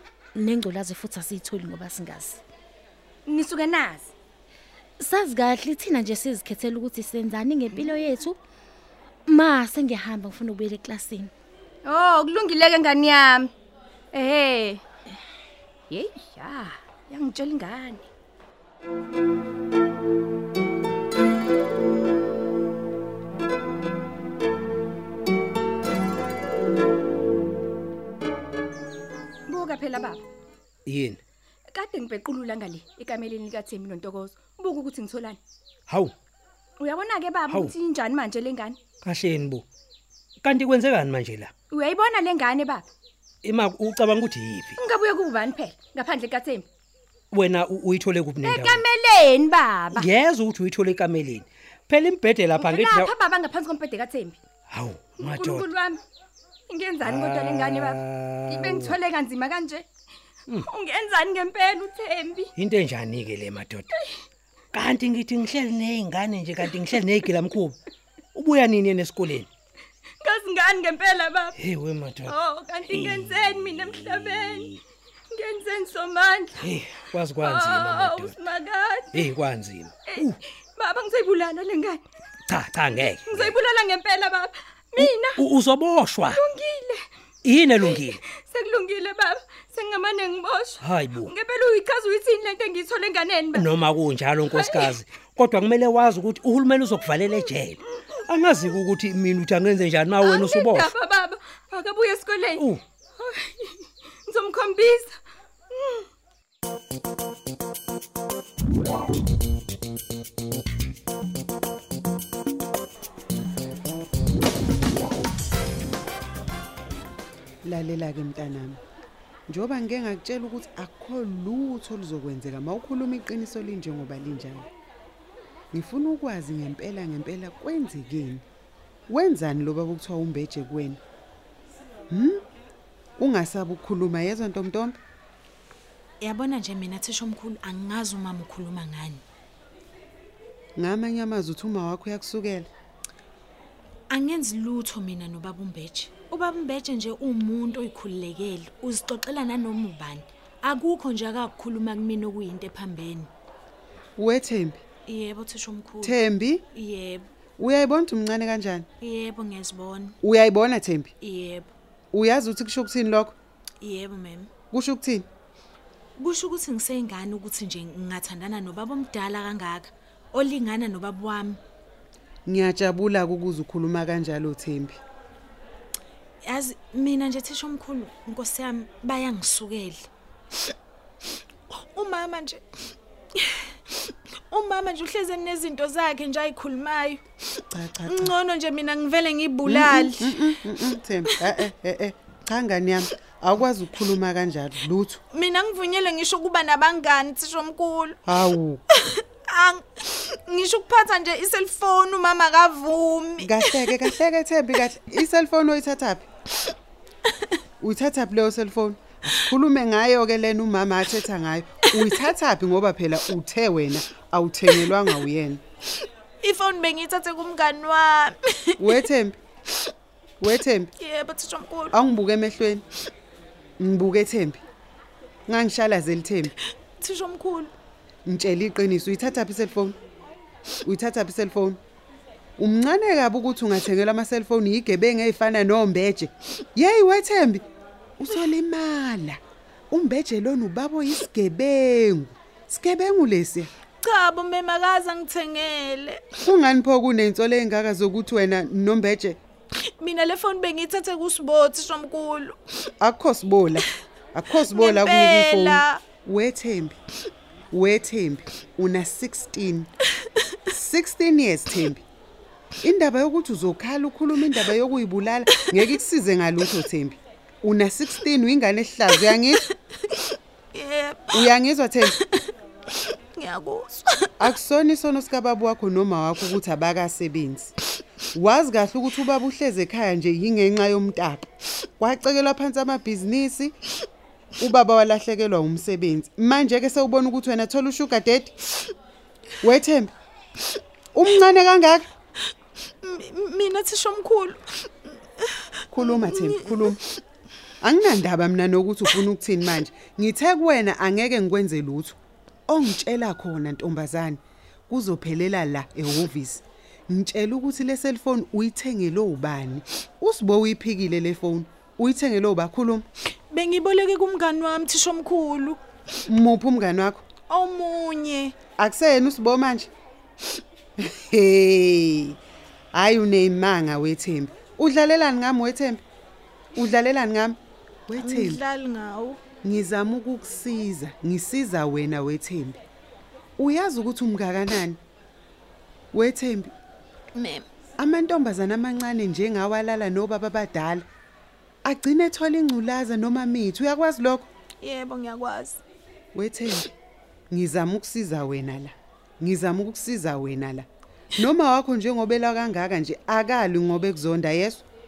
nengculazi futhi asiyitholi ngoba singazi Nisuke nazi. sazi kahle thina nje sizikhethela ukuthi senzani ngempilo yethu ma sengiyahamba ngifuna ukubuyela eklasini Oh, kulungileke ngani yami. Ehhe. Hey, ya, yangitshela ingane. Buka phela baba. yini Kade ngibhequlula ngale ekameleni likaThembi noNtokozo. Buka ukuthi ngitholani. hawu Uyabona ke baba Hawu. ukuthi injani manje lengane? kahle yini bo kanti kwenzekani manje la Uyayibona lengane baba? ima ucabanga ukuthi yiphi Ungabuye kubani phela ngaphandle kaThembi? wena u- uyithole kuphi nendawo Ekameleni baba. ngiyeza ukuthi uyithole ekameleni phela imbhede lapha ngithi Lapha baba ngaphansi kompede kaThembi. hawu madoda uNkulunkulu wami. Ingenzani kodwa lengane baba? Hawu. Ibengithole kanzima kanje. Hmm. Ungenzani ngempela uThembi? into enjani ke le madoda kanti ngithi ngihleli nezingane nje kanti ngihleli negila mkhuba ubuya nini yena esikoleni Ngazingani ngempela baba? hey we madoda Oh, kanti ngenzeni mina emhlabeni? Ngenzeni somandla? hey kwazi kwanzima Oh, madoda usimakade. hey kwanzima Uh, Baba ngisayibulala lengane. cha cha ngeke Ngisayibulala ngempela baba. Hmm? Mina U- uzoboshwa ngilungile. yini elungile Sekulungile baba. Sengamane ngiboshwa. hayi bo Ngempela uyichaza uyithini lento engiyithole enganeni baba? noma kunjalo nkosikazi kodwa kumele wazi ukuthi uhulumeni uzokuvalela ejele angazi ukuthi mina uthi angenze njani mawe wena usuboshwa Angidaba, baba. Akabuye esikoleni. Uh. Hayi, Ngizomkhombisa. lalela ke mntanami njoba ngeke ngakutshela ukuthi akukho lutho luzokwenzeka mawukhuluma iqiniso linjengoba linjalo ngifuna ukwazi ngempela ngempela kwenzekeni wenzani lo baba kuthiwa umbeje kuwena hm ungasaba ukukhuluma yezwa ntombtombe yabona nje mina thisha omkhulu angazi umama ukhuluma ngani ngamanye amazwi uthi uma wakho uyakusukela angenzi lutho mina nobaba umbeje ubaba umbeje nje umuntu oyikhululekele uzixoxela nanoma ubani akukho nje akakukhuluma kumina okuyinto ephambeni wethembi yebo thisha omkhulu thembi yebo uyayibona ukuthi umncane kanjani yebo ngiyazibona uyayibona thembi yebo uyazi ukuthi kusho ukuthini lokho yebo mem kusho ukuthini kusho ukuthi ngiseyingane ukuthi nje ngingathandana nobaba omdala kangaka olingana nobaba wami ngiyajabula-ke ukuze ukhuluma kanjalo thembi yazi mina nje thisha omkhulu nkosi yami bayangisukele umama nje umama nje uhleze nezinto zakhe nje ayikhulumayo cha cha cha ngcono nje mina ngivele ngibulali mm, thembi Eh, e-e e-e cha ngani yami awukwazi ukukhuluma kanjalo lutho mina ngivunyelwe ngisho ukuba nabangani thisha omkhulu hawu Ang- ngisho ukuphatha nje iselfoni umama akavumi kahleke kahleke thembi kahle iselfoni oyithathaphi uyithathaphi leyo selfoni asikhulume ngayo-ke lena umama athetha ngayo uyithathaphi ngoba phela uthe wena awuthengelwanga uyena ifoni bengiyithathe kumngani wami wethembi wethembi yebo thisha omkhulu angibuke emehlweni ngibuke ethembi ngangishalazeli thembi thisha omkhulu ngitshela iqiniso uyithatha phi iselfoni uyithatha phi iselfoni umncane kabi ukuthi ungathengelwa amaselfoni yigebengu ey'fana nombeje yeyi wethembi usolimala umbeje lona ubaba oyisigebengu sigebengu lesiya cha bo memakaza ngithengele kungani pho kuney'nsolo ey'ngaka zokuthi wena nombeje mina le foni bengiyithathe kusibothi somkhulu akukho sibola akukho sibola kunika ifoni Ngempela. wethembi wethembi una 16 16 years thembi indaba yokuthi uzokhala ukhuluma indaba yokuyibulala ngeke ikusize ngalutho thembi una 16 uyingane esihlazi uyangizwa yebo uyangizwa thembi ngiyakuzwa akusona isono sikababa wakho noma wakho ukuthi abakasebenzi wazi kahle ukuthi ubaba uhleze ekhaya nje yingenxa yomtapo kwacekelwa phansi amabhizinisi ubaba walahlekelwa umsebenzi manje-ke sewubona ukuthi wena thola ushuga dedi wethembe umncane kangaka M- m- mina thisha omkhulu khuluma thembi khuluma anginandaba mina nokuthi ufuna ukuthini manje ngithe kuwena angeke ngikwenze lutho ongitshela khona ntombazane kuzophelela la ehhovisi ngitshela ukuthi le cellphone uyithengele ubani usibo uyiphikile le phone uyithengele ubakhuluma bengiyiboleke kumngani wami thisha omkhulu muphi umngani wakho omunye akuseyena usibo manje hey hayi uneyimanga wethembi udlalelani ngami wethembi udlalelani ngami wethembi ngidlali ngawo ngizama ukukusiza ngisiza wena wethembi uyazi ukuthi umngakanani wethembi mem amantombazana amancane njengawalala nobaba abadala agcine ethola ingculaza noma mithi uyakwazi lokho yebo ngiyakwazi wethembi ngizama ukusiza wena la ngizama ukukusiza wena la noma wakho njengobela kangaka nje akali ngobe kuzonda yeso